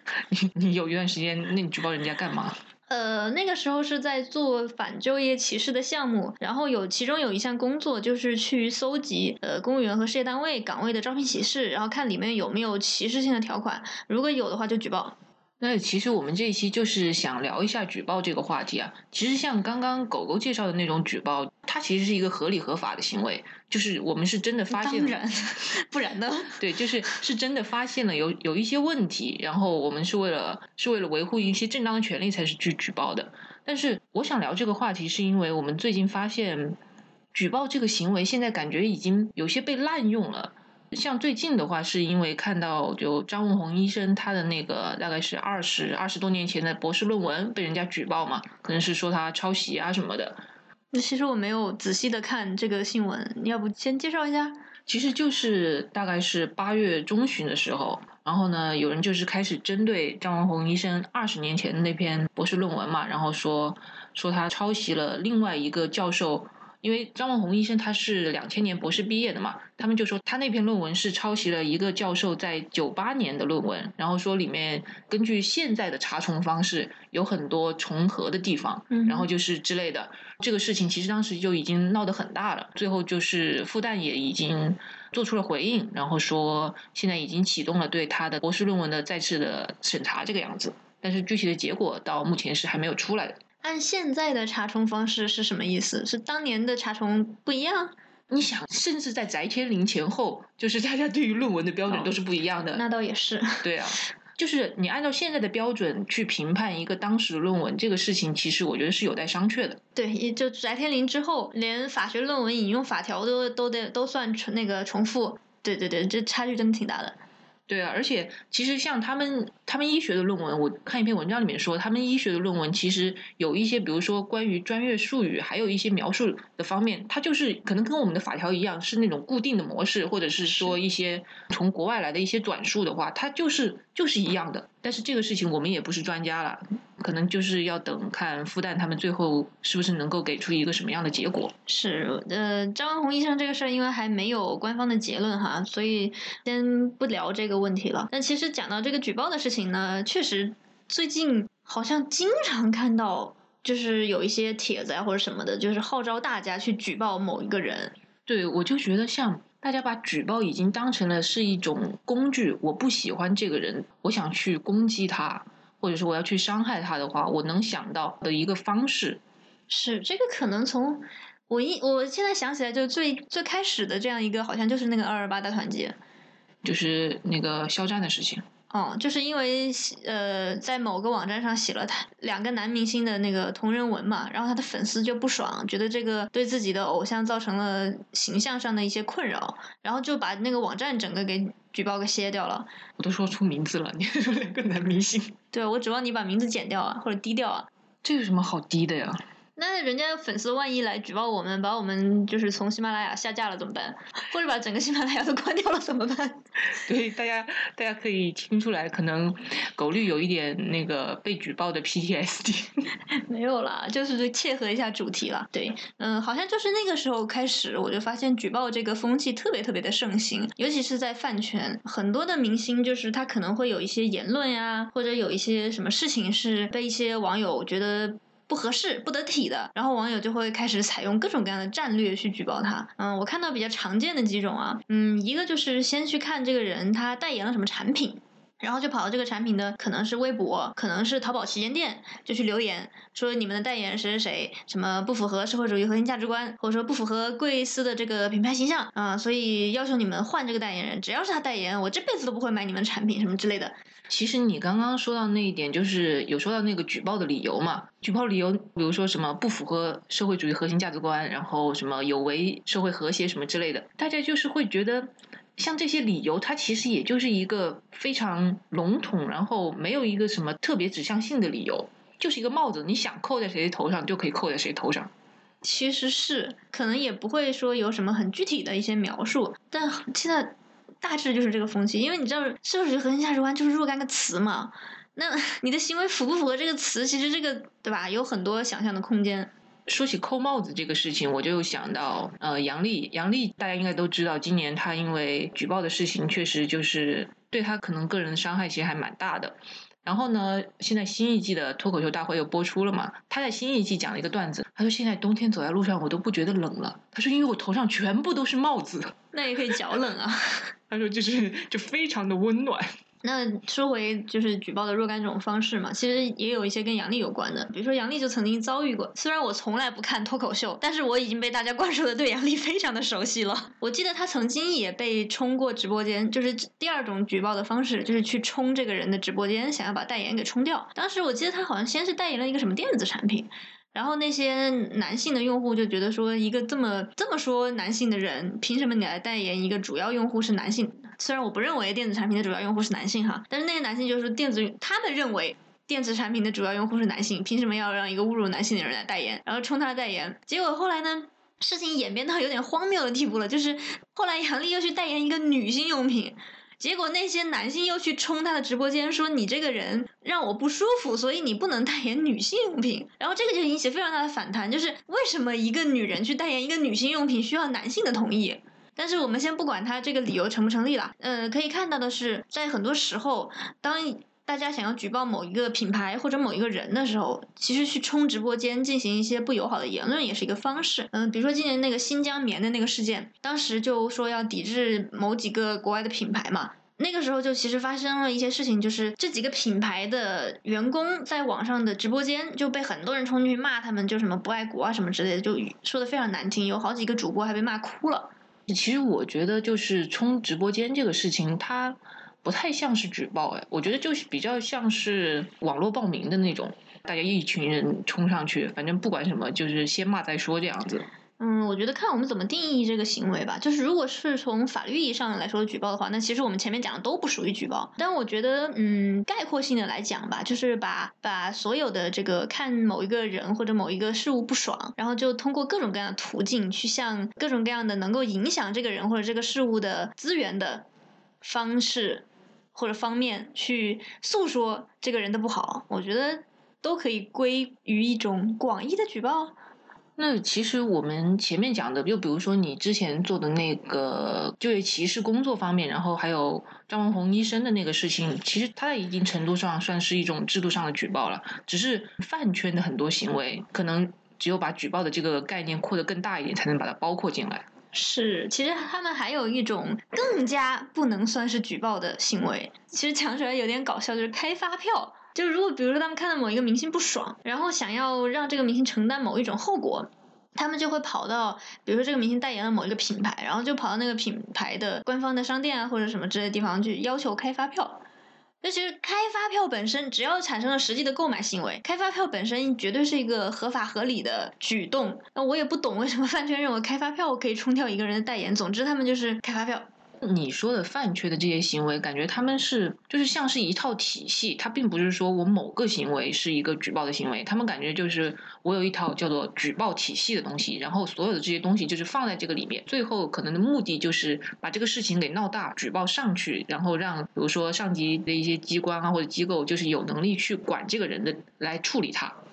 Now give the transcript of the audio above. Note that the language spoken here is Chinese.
你你有一段时间，那你举报人家干嘛？呃，那个时候是在做反就业歧视的项目，然后有其中有一项工作就是去搜集呃公务员和事业单位岗位的招聘启事，然后看里面有没有歧视性的条款，如果有的话就举报。那其实我们这一期就是想聊一下举报这个话题啊。其实像刚刚狗狗介绍的那种举报，它其实是一个合理合法的行为，就是我们是真的发现，当然，不然呢？对，就是是真的发现了有有一些问题，然后我们是为了是为了维护一些正当的权利才是去举报的。但是我想聊这个话题，是因为我们最近发现，举报这个行为现在感觉已经有些被滥用了。像最近的话，是因为看到就张文宏医生他的那个大概是二十二十多年前的博士论文被人家举报嘛，可能是说他抄袭啊什么的。那其实我没有仔细的看这个新闻，你要不先介绍一下？其实就是大概是八月中旬的时候，然后呢，有人就是开始针对张文宏医生二十年前的那篇博士论文嘛，然后说说他抄袭了另外一个教授。因为张文宏医生他是两千年博士毕业的嘛，他们就说他那篇论文是抄袭了一个教授在九八年的论文，然后说里面根据现在的查重方式有很多重合的地方，然后就是之类的。这个事情其实当时就已经闹得很大了，最后就是复旦也已经做出了回应，然后说现在已经启动了对他的博士论文的再次的审查这个样子，但是具体的结果到目前是还没有出来的。按现在的查重方式是什么意思？是当年的查重不一样？你想，甚至在翟天临前后，就是大家对于论文的标准都是不一样的。那倒也是。对啊，就是你按照现在的标准去评判一个当时的论文，这个事情其实我觉得是有待商榷的。对，也就翟天临之后，连法学论文引用法条都都得都算重那个重复。对对对，这差距真的挺大的。对啊，而且其实像他们他们医学的论文，我看一篇文章里面说，他们医学的论文其实有一些，比如说关于专业术语，还有一些描述的方面，它就是可能跟我们的法条一样，是那种固定的模式，或者是说一些从国外来的一些转述的话，它就是就是一样的。但是这个事情我们也不是专家了，可能就是要等看复旦他们最后是不是能够给出一个什么样的结果。是，呃，张文宏医生这个事儿，因为还没有官方的结论哈，所以先不聊这个问题了。但其实讲到这个举报的事情呢，确实最近好像经常看到，就是有一些帖子啊或者什么的，就是号召大家去举报某一个人。对，我就觉得像。大家把举报已经当成了是一种工具，我不喜欢这个人，我想去攻击他，或者说我要去伤害他的话，我能想到的一个方式，是这个可能从我一我现在想起来，就最最开始的这样一个，好像就是那个二二八大团结，就是那个肖战的事情。哦，就是因为呃，在某个网站上写了他两个男明星的那个同人文嘛，然后他的粉丝就不爽，觉得这个对自己的偶像造成了形象上的一些困扰，然后就把那个网站整个给举报给歇掉了。我都说出名字了，你还 说两个男明星？对，我指望你把名字剪掉啊，或者低调啊。这有什么好低的呀？那人家粉丝万一来举报我们，把我们就是从喜马拉雅下架了怎么办？或者把整个喜马拉雅都关掉了怎么办？对，大家大家可以听出来，可能狗绿有一点那个被举报的 PTSD。没有啦，就是切合一下主题了。对，嗯，好像就是那个时候开始，我就发现举报这个风气特别特别的盛行，尤其是在饭圈，很多的明星就是他可能会有一些言论呀，或者有一些什么事情是被一些网友觉得。不合适、不得体的，然后网友就会开始采用各种各样的战略去举报他。嗯，我看到比较常见的几种啊，嗯，一个就是先去看这个人他代言了什么产品。然后就跑到这个产品的可能是微博，可能是淘宝旗舰店，就去留言说你们的代言谁谁谁什么不符合社会主义核心价值观，或者说不符合贵司的这个品牌形象啊，所以要求你们换这个代言人，只要是他代言，我这辈子都不会买你们产品什么之类的。其实你刚刚说到那一点，就是有说到那个举报的理由嘛？举报理由，比如说什么不符合社会主义核心价值观，然后什么有违社会和谐什么之类的，大家就是会觉得。像这些理由，它其实也就是一个非常笼统，然后没有一个什么特别指向性的理由，就是一个帽子，你想扣在谁头上就可以扣在谁头上。其实是可能也不会说有什么很具体的一些描述，但现在大致就是这个风气，因为你知道社会主义核心价值观就是若干个词嘛，那你的行为符不符合这个词，其实这个对吧，有很多想象的空间。说起扣帽子这个事情，我就想到呃杨笠，杨笠大家应该都知道，今年他因为举报的事情，确实就是对他可能个人的伤害其实还蛮大的。然后呢，现在新一季的脱口秀大会又播出了嘛？他在新一季讲了一个段子，他说现在冬天走在路上我都不觉得冷了，他说因为我头上全部都是帽子。那也可以脚冷啊。他说就是就非常的温暖。那说回就是举报的若干种方式嘛，其实也有一些跟杨笠有关的，比如说杨笠就曾经遭遇过。虽然我从来不看脱口秀，但是我已经被大家 灌输的对杨笠非常的熟悉了。我记得他曾经也被冲过直播间，就是第二种举报的方式，就是去冲这个人的直播间，想要把代言给冲掉。当时我记得他好像先是代言了一个什么电子产品。然后那些男性的用户就觉得说，一个这么这么说男性的人，凭什么你来代言一个主要用户是男性？虽然我不认为电子产品的主要用户是男性哈，但是那些男性就是电子，他们认为电子产品的主要用户是男性，凭什么要让一个侮辱男性的人来代言，然后冲他代言？结果后来呢，事情演变到有点荒谬的地步了，就是后来杨笠又去代言一个女性用品。结果那些男性又去冲他的直播间，说你这个人让我不舒服，所以你不能代言女性用品。然后这个就引起非常大的反弹，就是为什么一个女人去代言一个女性用品需要男性的同意？但是我们先不管他这个理由成不成立了，呃，可以看到的是，在很多时候，当大家想要举报某一个品牌或者某一个人的时候，其实去冲直播间进行一些不友好的言论也是一个方式。嗯，比如说今年那个新疆棉的那个事件，当时就说要抵制某几个国外的品牌嘛。那个时候就其实发生了一些事情，就是这几个品牌的员工在网上的直播间就被很多人冲进去骂他们，就什么不爱国啊什么之类的，就说的非常难听，有好几个主播还被骂哭了。其实我觉得就是冲直播间这个事情，它。不太像是举报哎，我觉得就是比较像是网络报名的那种，大家一群人冲上去，反正不管什么，就是先骂再说这样子。嗯，我觉得看我们怎么定义这个行为吧。就是如果是从法律意义上来说举报的话，那其实我们前面讲的都不属于举报。但我觉得，嗯，概括性的来讲吧，就是把把所有的这个看某一个人或者某一个事物不爽，然后就通过各种各样的途径去向各种各样的能够影响这个人或者这个事物的资源的方式。或者方面去诉说这个人的不好，我觉得都可以归于一种广义的举报。那其实我们前面讲的，就比如说你之前做的那个就业歧视工作方面，然后还有张文宏医生的那个事情，其实他在一定程度上算是一种制度上的举报了。只是饭圈的很多行为，可能只有把举报的这个概念扩得更大一点，才能把它包括进来。是，其实他们还有一种更加不能算是举报的行为。其实讲出来有点搞笑，就是开发票。就如果比如说他们看到某一个明星不爽，然后想要让这个明星承担某一种后果，他们就会跑到，比如说这个明星代言了某一个品牌，然后就跑到那个品牌的官方的商店啊或者什么之类的地方去要求开发票。那其实开发票本身，只要产生了实际的购买行为，开发票本身绝对是一个合法合理的举动。那我也不懂为什么饭圈认为开发票可以冲掉一个人的代言。总之，他们就是开发票。你说的饭圈的这些行为，感觉他们是就是像是一套体系，它并不是说我某个行为是一个举报的行为，他们感觉就是我有一套叫做举报体系的东西，然后所有的这些东西就是放在这个里面，最后可能的目的就是把这个事情给闹大，举报上去，然后让比如说上级的一些机关啊或者机构就是有能力去管这个人的来处理他。